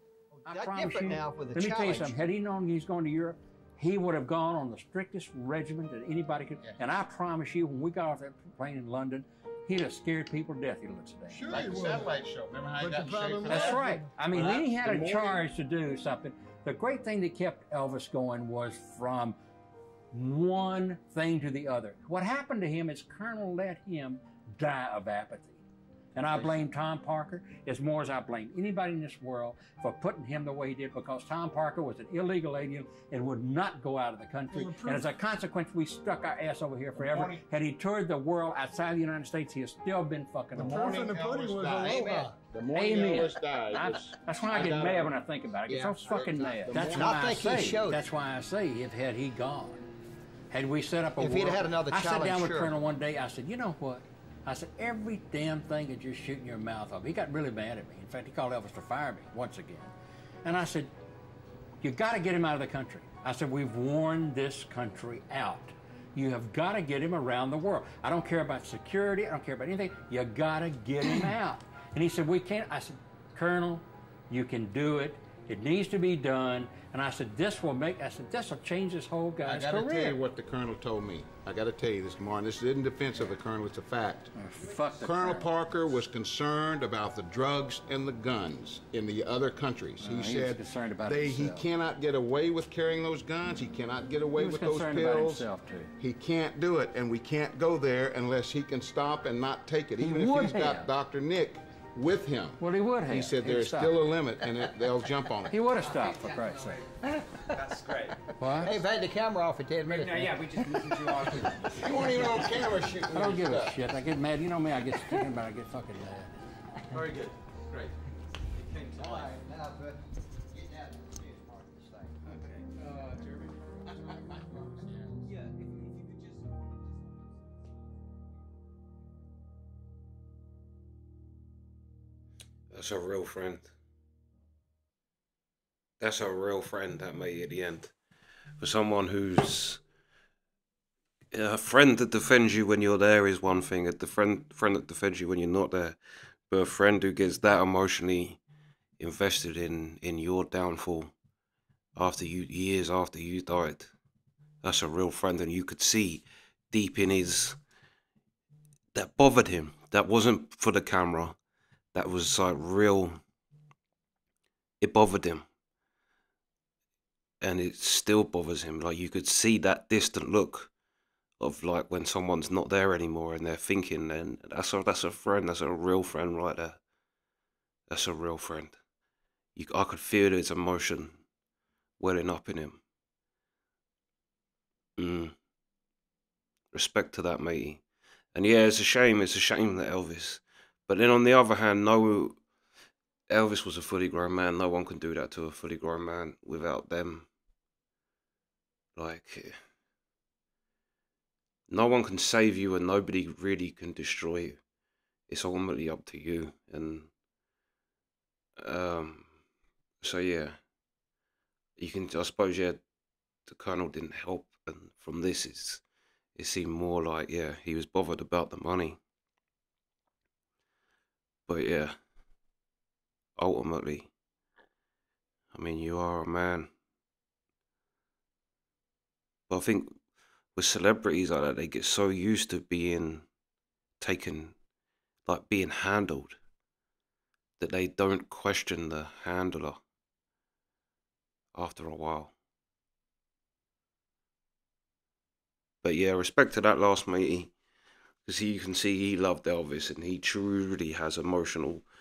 I That's promise different you. now for the let me tell you something. Had he known he was going to Europe, he would have gone on the strictest regimen that anybody could. And I promise you, when we got off that plane in London, he'd have scared people to death. He looks today. Sure Like he the would. satellite show. Remember how he got the in shape for is- That's that? right. I mean, Well, then he had a charge to do something. The great thing that kept Elvis going was from one thing to the other. What happened to him is Colonel let him die of apathy. And I blame Tom Parker as more as I blame anybody in this world for putting him the way he did because Tom Parker was an illegal alien and would not go out of the country. And as a consequence, we stuck our ass over here forever. Had he toured the world outside the United States, he has still been fucking The around. proof in the pudding Elvis was died. aloha. The morning Amen. Elvis died. I- that's when I, I get mad it. when I think about it. I get Yeah. so fucking mad. The That's why I I, think he say. showed. That's why I say if had he gone, had we set up a If he'd had another I sat challenge, down with sure. Colonel one day. I said, you know what? I said every damn thing that you're shooting your mouth off. He got really mad at me. In fact, he called Elvis to fire me once again. And I said, You got to get him out of the country. I said, We've worn this country out. You have got to get him around the world. I don't care about security. I don't care about anything. You got to get him out. And he said, We can't. I said, Colonel, you can do it. It needs to be done. And I said, this will make, I said, this will change this whole I guy's gotta career. tell you what the colonel told me. I gotta tell you this, Martin. This is in defense of the colonel. It's a fact. Fuck the Colonel Parker was concerned about the drugs and the guns in the other countries. He Uh, he said concerned about they, he cannot get away with carrying those guns. He cannot get away with those pills. himself. He can't do it, and we can't go there unless he can stop and not take it. He Even if would he's got have. Dr. Nick with him. Well, he would have. He said there's stop. still a limit, and it, they'll jump on it. He would have stopped, for Christ's sake. That's great. What? Hey, we've had the camera off for 10 minutes. No, yeah, we just listened to you all. You weren't even on camera shooting I don't this give a shit. I get mad. You know me, I get thinking about it, I get fucking mad. Very good. Great. It came to All life. right, now, but That's a real friend. That's a real friend that made at the end. For someone who's a friend that defends you when you're there is one thing. A friend friend that defends you when you're not there, but a friend who gets that emotionally invested in in your downfall after you years after you died. That's a real friend, and you could see deep in his that bothered him. That wasn't for the camera that was like real it bothered him. And it still bothers him like you could see that distant look of like when someone's not there anymore and they're thinking and that's a that's a friend that's a real friend right there. That's a real friend. You i could feel his emotion welling up in him. Mm. respect to that matey. And yeah it's a shame it's a shame that elvis but then on the other hand, no, Elvis was a fully grown man. No one can do that to a fully grown man without them. Like, no one can save you, and nobody really can destroy you. It's ultimately up to you. And um, so yeah, you can. I suppose yeah, the colonel didn't help, and from this, it's it seemed more like yeah, he was bothered about the money. But yeah, ultimately, I mean, you are a man. But I think with celebrities like that, they get so used to being taken, like being handled, that they don't question the handler after a while. But yeah, respect to that last matey because you can see he loved Elvis and he truly has emotional